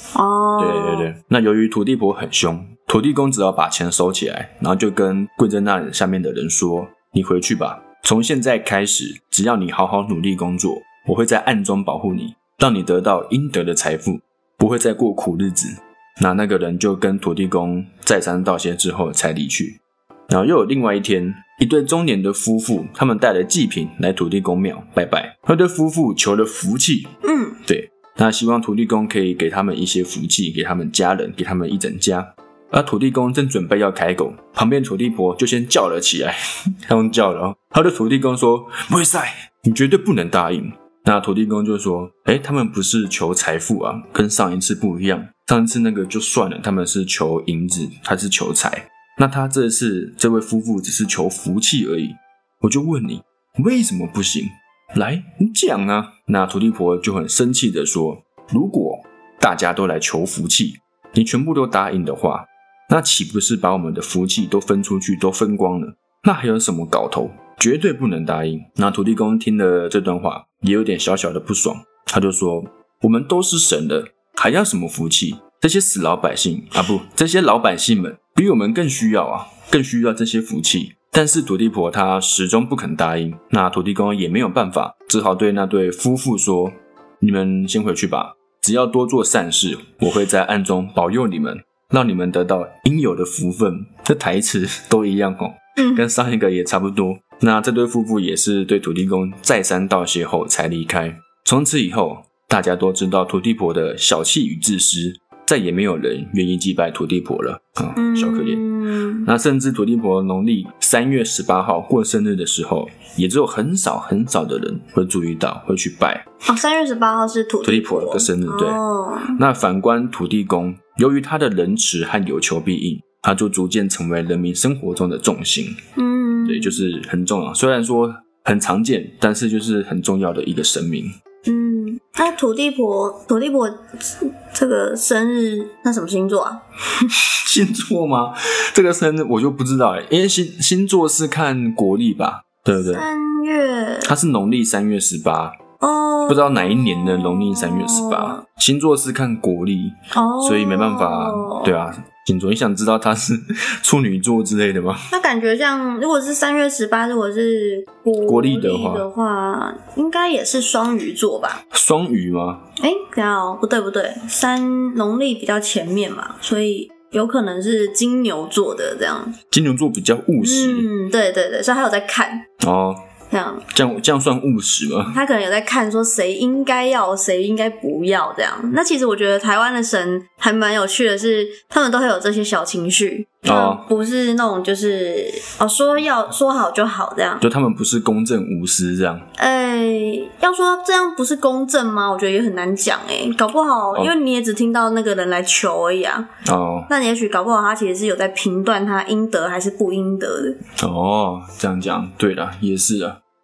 哦，对对，对，那由于土地婆很凶，土地公只好把钱收起来，然后就跟跪在那里下面的人说：“你回去吧，从现在开始，只要你好好努力工作，我会在暗中保护你，让你得到应得的财富，不会再过苦日子。”那那个人就跟土地公再三道谢之后才离去。然后又有另外一天，一对中年的夫妇，他们带了祭品来土地公庙拜拜。那对夫妇求了福气，嗯，对，那希望土地公可以给他们一些福气，给他们家人，给他们一整家。而土地公正准备要开口，旁边土地婆就先叫了起来，他用叫了哦，他对土地公说：“不会赛，你绝对不能答应。”那土地公就说：“哎，他们不是求财富啊，跟上一次不一样。上一次那个就算了，他们是求银子，他是求财。那他这次这位夫妇只是求福气而已。我就问你，为什么不行？来，你讲啊！那土地婆就很生气的说：“如果大家都来求福气，你全部都答应的话，那岂不是把我们的福气都分出去，都分光了？那还有什么搞头？绝对不能答应！”那土地公听了这段话，也有点小小的不爽，他就说：“我们都是神的，还要什么福气？这些死老百姓啊，不，这些老百姓们比我们更需要啊，更需要这些福气。但是土地婆她始终不肯答应，那土地公也没有办法，只好对那对夫妇说：“你们先回去吧，只要多做善事，我会在暗中保佑你们，让你们得到应有的福分。”这台词都一样哦，嗯跟上一个也差不多。那这对夫妇也是对土地公再三道谢后才离开。从此以后，大家都知道土地婆的小气与自私，再也没有人愿意祭拜土地婆了。啊、嗯，小可怜。怜。那甚至土地婆农历三月十八号过生日的时候，也只有很少很少的人会注意到，会去拜。哦，三月十八号是土土地婆婆的生日对哦，那反观土地公，由于他的仁慈和有求必应，他就逐渐成为人民生活中的重心。嗯，对，就是很重要。虽然说很常见，但是就是很重要的一个神明。 嗯，那土地婆，土地婆这个生日，那什么星座啊？星座吗？这个生日我就不知道哎，因为星星座是看国历吧，对不对？三月它是农历三月十八，哦，不知道哪一年的农历三月十八。星座是看国历，哦，所以没办法，对啊。啊。星座，你想知道它是 处女座之类的吗？那感觉像，如果是三月十八，如果是国国历的话的话，应该也是双鱼座吧？双鱼吗？哎，等一下哦，不对不对，三农历比较前面嘛，所以有可能是金牛座的这样。金牛座比较务实、嗯，对对对，所以他有在看，哦，这样这样这样算务实吗？他可能有在看说谁应该要，谁应该不要这样。那其实我觉得台湾的神还蛮有趣的是，他们都会有这些小情绪，哦哦、不是那种就是哦说要说好就好这样。就他们不是公正无私这样，哎，要说这样不是公正吗？我觉得也很难讲哎，搞不好哦因为你也只听到那个人来求而已啊。哦那也许搞不好他其实是有在评断他应得还是不应得的。哦，这样讲，对了，也是啊。